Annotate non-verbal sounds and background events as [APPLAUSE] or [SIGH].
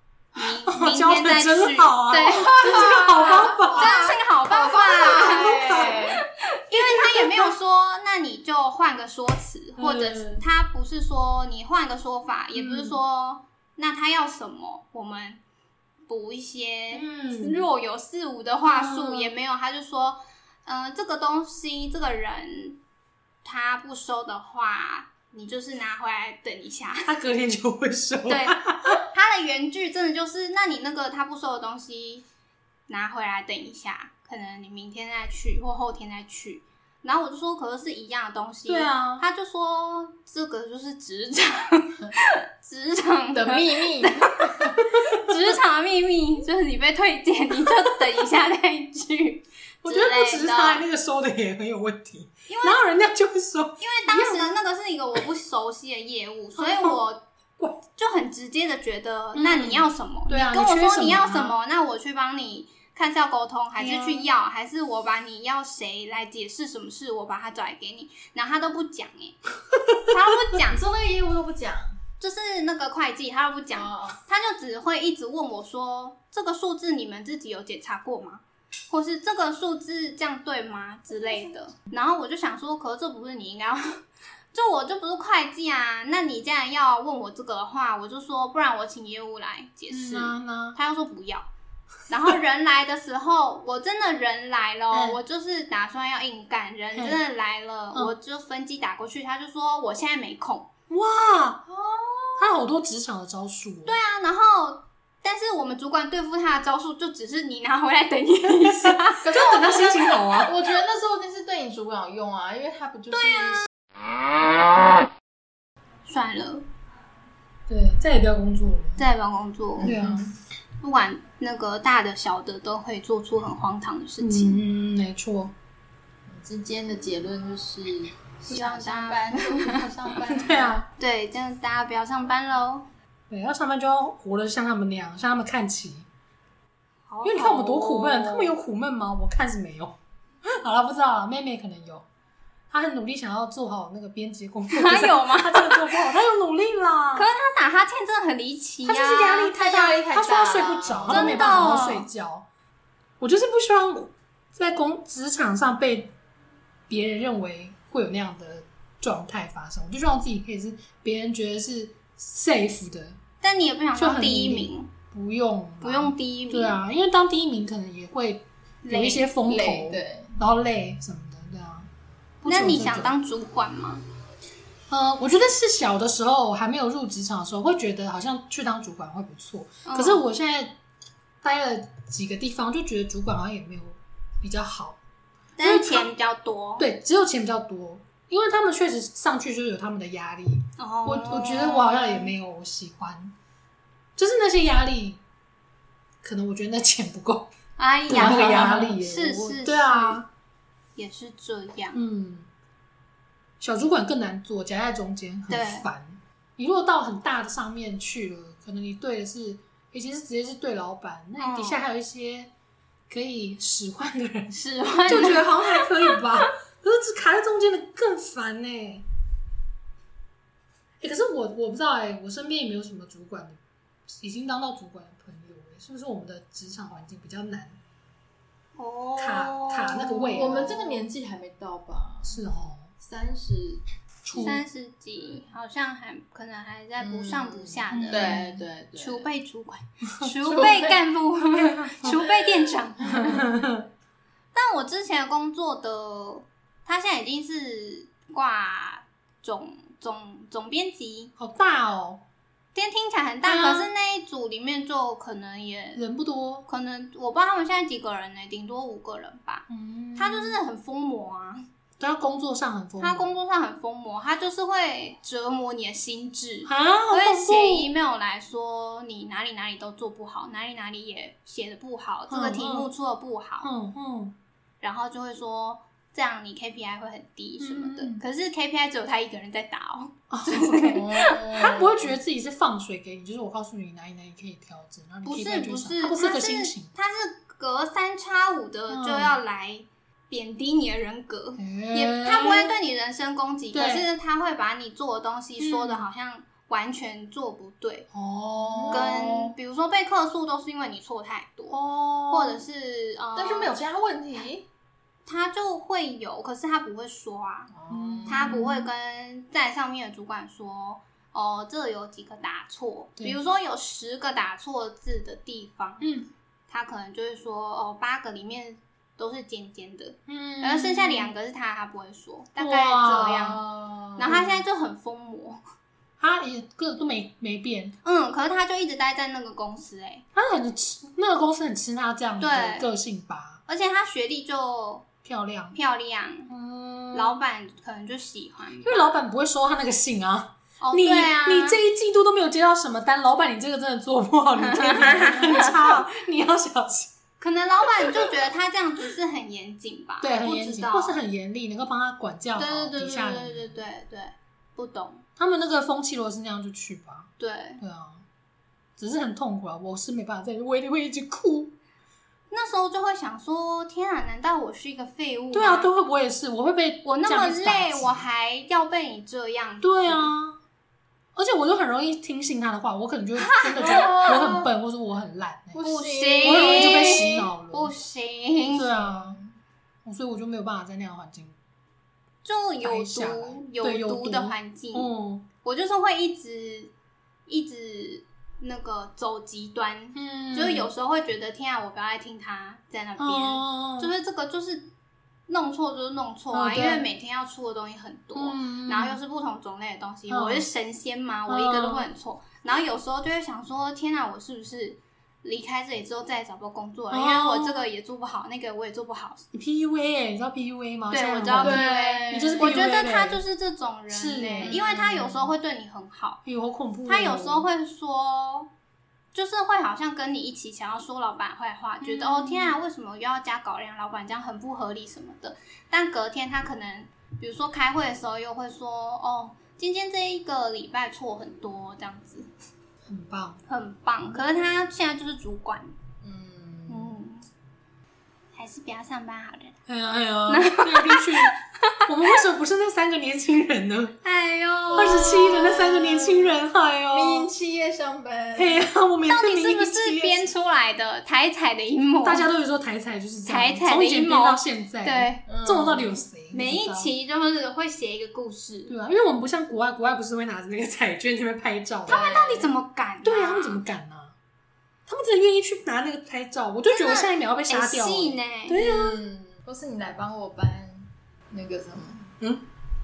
明 [LAUGHS] 明教天的再去。 [LAUGHS] 真好啊，对，这是个好方法。真是个好办法，啊对， [LAUGHS] 因为他也没有说，那你就换个说辞，嗯或者是他不是说你换个说法，也不是说那他要什么，我们补一些嗯若有似无的话术嗯也没有，他就说，嗯、这个东西这个人他不收的话，你就是拿回来等一下。他隔天就会收。对，他的原句真的就是，那你那个他不收的东西拿回来等一下，可能你明天再去或后天再去。然后我就说，可是是一样的东西。对。啊，他就说这个就是 [LAUGHS] 职场，职场的秘密， [LAUGHS] 职场秘密，就是你被推荐，你就等一下再去。 [LAUGHS] 我觉得不之只类是的他那个收的也很有问题，然后人家就会说，因为当时那个是一个我不熟悉的业 [LAUGHS] 务，所以我就很直接的觉得，嗯那你要什么？对啊你跟我你缺什说么你要什么，那我去帮你看是要沟通，还啊是去要，还是我把你要谁来解释什么事，我把他找来给你，然后他都不讲哎、他都不讲，说那个业务都不讲，就是那个会计他都不讲，哦他就只会一直问我说：“这个数字你们自己有检查过吗？或是这个数字这样对吗？”之类的。然后我就想说，可是这不是你应该要， [LAUGHS] 就我就不是会计啊，那你既然要问我这个的话，我就说不然我请业务来解释。那那他又说不要。然后人来的时候，我真的人来了哦，嗯我就是打算要硬干，人嗯真的来了，嗯我就分机打过去，他就说我现在没空。哇，他好多职场的招数、哦。对啊，啊然后，但是我们主管对付他的招数就只是你拿回来等你一下。 [LAUGHS] 可是就等他心情好啊。我觉得那时候那是对你主管有用啊，因为他不就是算了，对，再也不要工作了。在帮工作，对啊，不管那个大的小的，都会做出很荒唐的事情。嗯，没错。之间的结论就是希望大家班，不想上班。 [LAUGHS] 对啊，对，这样大家不要上班喽。对，要上班就要活得像他们那样，向他们看齐。好好哦因为你看我们多苦闷，他们有苦闷吗？我看是没有。 [LAUGHS] 好了，不知道了，妹妹可能有，她很努力想要做好那个编辑工作，她有 [LAUGHS] 吗她真的做不好，她有努力啦。可是他打哈欠真的很离奇、她啊，就是压力太大，压力太大她说她睡不着，她都没办法好好睡觉。我就是不希望在工职场上被别人认为会有那样的状态发生，我就希望自己可以是别人觉得是 safe 的，但你也不想就当很第一努力名，不用不用第一名。对，啊，因为当第一名可能也会有一些风头，累，对，然后累什么的，对啊。不那止我你这想种？当主管吗？呃，我觉得是小的时候还没有入职场的时候，会觉得好像去当主管会不错。可是嗯我现在待了几个地方，就觉得主管好像也没有比较好。但是钱比较多。，对，只有钱比较多，因为他们确实上去就是有他们的压力。哦、我我觉得我好像也没有喜欢，就是那些压力，可能我觉得那钱不够，哎有那呀，个压力耶。是我是，对啊。是，也是这样。嗯，小主管更难做，夹在中间很对烦。你如果到很大的上面去了，可能你对的是，已经是直接是对老板，那嗯你底下还有一些可以使唤的 [LAUGHS] 人，是吗？就觉得好像还可以吧。 [LAUGHS] 可是只卡在中间的更烦呢、欸。可是我我不知道哎、我身边也没有什么主管的，已经当到主管的朋友、欸、是不是我们的职场环境比较难哦卡卡那个啊位？我们这个年纪还没到吧？是哦，三十出三十几，好像还可能还在不上不下嗯的。对对对，储备 [LAUGHS] 主管、储备干部、储备店 [LAUGHS] 长。但我之前工作的，他现在已经是挂总总总编辑，好大哦，但听起来很大，对啊可是那一组里面就可能也人不多，可能我不知道他们现在几个人呢、顶多五个人吧。嗯，他就是很疯魔啊，他工作上很疯狂，他工作上很疯魔，他就是会折磨你的心智。啊，好我会恐写怖， email 来说你哪里哪里都做不好，哪里哪里也写的不好，这个题目出的不好，嗯嗯，然后就会说这样你 KPI 会很低什么的。嗯可是 KPI 只有他一个人在打哦，哦 OK 哦 [LAUGHS] 他不会觉得自己是放水给你，就是我告诉你哪里哪里可以调整，然后不你是不不他是，他不是这个心情，他是隔三差五的嗯就要来贬低你的人格，也也他不会对你人身攻击，对可是他会把你做的东西说的嗯好像完全做不对，哦，跟比如说被客诉都是因为你错太多。哦，或者是呃，但是没有其他问题，他就会有，可是他不会说啊，哦哦他不会跟在上面的主管说，哦，这有几个打错，对比如说有十个打错字的地方，嗯他可能就会说，哦，八个里面都是尖尖的，嗯，然后剩下两个是他，他不会说，大概这样。哦哇然后他现在就很疯魔，他也个都没没变，嗯，可是他就一直待在那个公司、欸，他很吃那个公司很吃他这样的对个性吧，而且他学历就漂亮，漂亮，嗯，老板可能就喜欢吧。因为老板不会收他那个信啊。哦，你、对啊，你这一季度都没有接到什么单，老板你这个真的做不好， [LAUGHS] 你这个很差，你要小心。可能老板就觉得他这样子是很严谨吧，对，很不严知谨，道或是很严厉，能够帮他管教好对对对底对下对的对人。对对，不懂，他们那个风气如果是那样，就去吧。对，对啊，只是很痛苦啊，我是没办法再，我一定会一直哭。那时候就会想说，天啊，难道我是一个废物吗？对啊，都会，我也是，我会被我那这样么一直打累，击我还要被你这样子，对啊。而且我就很容易听信他的话，我可能 [LAUGHS] 就会真的觉得我很笨，或者我很烂、欸，不我很容易就被行，洗脑了。不行，对啊，所以我就没有办法在那样的环境就有待下来毒对有毒的毒环境，嗯我就是会一直一直那个走极端，嗯就是有时候会觉得天啊，我不要再听他在那边，哦，就是这个就是弄错就是弄错啊，嗯因对为每天要出的东西很多，嗯然后又是不同种类的东西，嗯我是神仙嘛，我一个都不能错。然后有时候就会想说，天哪，我是不是离开这里之后再也找不到工作了？哦因为我这个也做不好，那个我也做不好。你 PUA，欸你知道 PUA 吗？对现在我很知道红对你就是我觉 PUA 得嘞他就是这种人、是嗯欸，因为他有时候会对你很好，哎呦，好恐怖哦！他有时候会说。就是会好像跟你一起想要说老板坏话，觉得哦天啊，为什么又要加稿量？老板这样很不合理什么的。但隔天他可能，比如说开会的时候又会说哦，今天这一个礼拜错很多这样子。很棒，很棒，可是他现在就是主管，嗯，嗯，还是不要上班好了啦。哎呀哎呀，那必须。我们为什么不是那三个年轻人 [LAUGHS] 呢？哎呦，二十七的那三个年轻人，哎民营呦，企业上班，哎呀，我们也哦到底民是不营企是业编出来的台彩的阴谋？啊大家都是说台彩就是这样，台彩的从以前阴编谋到现在，，对，嗯这种到底有谁？每一期就是会写一个故事，对啊，因为我们不像国外，国外不是会拿着那个彩券在那边拍照吗？他们到底怎么敢、对啊，他们怎么敢呢、他们真的愿意去拿那个拍照，我就觉得我下一秒要被杀很掉、细哎呢？对啊呀、嗯，或是你来帮我搬那个什么，嗯，